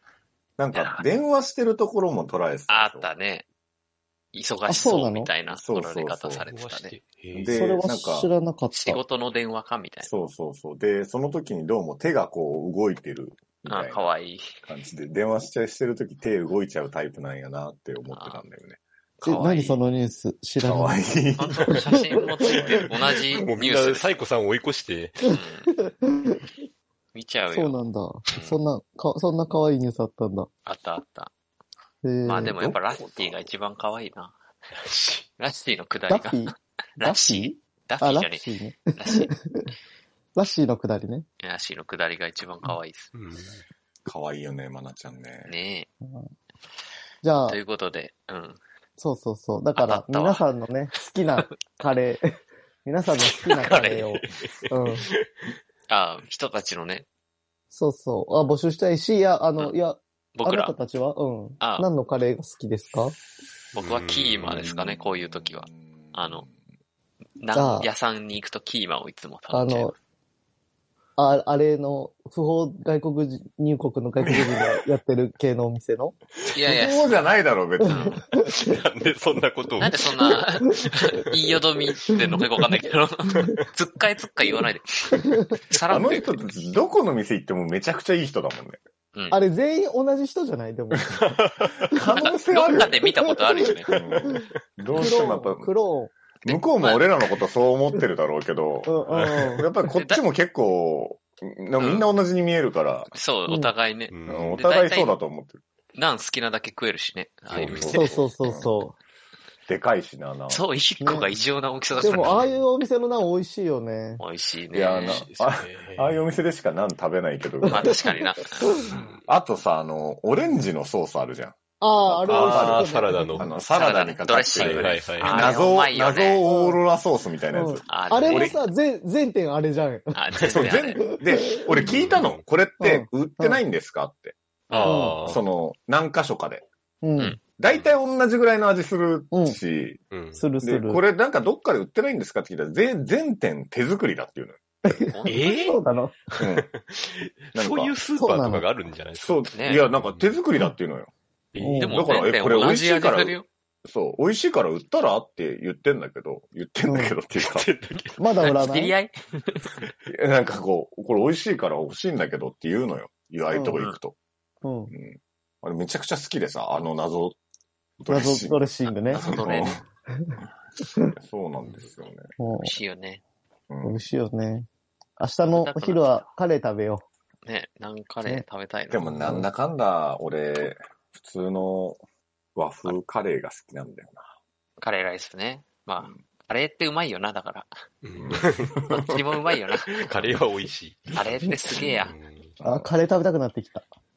なんか、電話してるところも捉えてたあっでしょ。たね。忙あしそうそなうのみたいなそ取うそらうそうれ方されてたね。でそれはなんか知らなかっ仕た。事の電話かみたいそうそうそう。で、その時にどうも手がこう動いてるみな。たあいー、かなわいい。感じで、電話しちゃいしてる時手動いちゃうタイプなんやなって思ってたんだよね。え、かわいい何そのニュース知らかなわい。いい。ちゃんと写真もついてる。同 じもうみニんュースなでサイコさんを追い越して、うん見ちゃうそうよ。なんだ。そんな、か、そんな可愛いニュースあったんだ。あったあった。えー まあでもやっぱラッティが一番可愛いな。ラッティのくだダりッがフ。ィーラッシダッーフィあ、ーラじゃねッシーね。え。ラッシー。ラッシーのくだりね。ラッシーの下りが一番可愛いです。うんかわいいよね、まなちゃんね。ねじゃえ。あとい、うことで、うん。そうそうそう。だから、当たったわ皆さんのね、好き なカレー、 皆さんの好きなカレーを、うん。あ人たちのね、そうそう。あ、募集したいし、いや、あの、ういや、あ僕ならた、たちは、うん。あ何のカレーが好きですか僕はキーマですかね、こういう時は。。あの、ゃなあ屋さんに行くとキーマをいつもあ頼んじゃいまの、ああれの、不法外国人、入国の外国人がやってる系のお店 のす。いいややいや、そうじゃないだろ、別うに。んなんでそんなことをなんでそんな、言いよどみってんのかよくわかんないけど、つっかえつっかえ言わないで。さらあっのと言っ人て。たち、どこの店行ってもめちゃくちゃいい人だもんね。うんあれ全員同じ人じゃないでも。可能性あどっるかで見たことあるよね。うん どうクしてロもやっぱーン、、クロ向こうも俺らのことそう思ってるだろうけど、ーン。うんうん。やっぱりこっちも結構、なみんな同じに見えるから、そうう、んお互いねう。うんんお互いそうだと思ってる。ナン好きなだけ食えるしね。ああいう店。そうそうそうそでかいしな、な。そう、一個が異常な大きさ だう。かでら。も、ああいうお店のナン美味しいよね。美味しいね。いやなああいうおう店でしか何食べないけど、まあ確かにな。あとさ、あの、オレンジのソースあるじゃん。ああ、あれ美味しいよね、あーサラダのあの、サラダにかかってはいる、はいはい。ああれう謎、まいよ謎ねオーロラソースみたいなやうんつ。ああれも俺さ、全、全店あれじゃん。あ、全そう、然あれ全部、で、俺聞いたの。これって売ってないんですかって。あー。その、何箇所かで。うん。うん大体同じぐらいの味するし、うんするすで、る。これなんかどっかで売ってないんですかって聞いたら、全、全店手作りだっていうのよ。えそうなの うん。なんそういうか、スーパーとかがあるんじゃないですかそう、ねいや、なんか手作りだっていうのよ。えうんーででも、も、だから全え然これ同じ味美味しいからするよ。そう、美味しいから売ったらって言ってんだけど、言ってんだけどっていうか、まだ売らな知いり合いいや なんかこう、これ美味しいから欲しいんだけどって言うのよ。いうああいうとこ行くと。うん。うん。あれめちゃくちゃ好きでさ、あの謎、ドレッシ謎ングドレッシングね。謎ドレねうん そうなんですよね。も美味しいよね。うう美ん味しいよね。明日のお昼はカレー食べよね、ナンカレー食べたいでな。もなんだかんだ、俺、普通の和風カレーが好きなんだよカレーライスね。まあ、カレーってうまいよな、だから。うんどっちもうまいよな。カレーは美味しい。カレーってすげえや。うう。あ、カレー食べたくなってきた。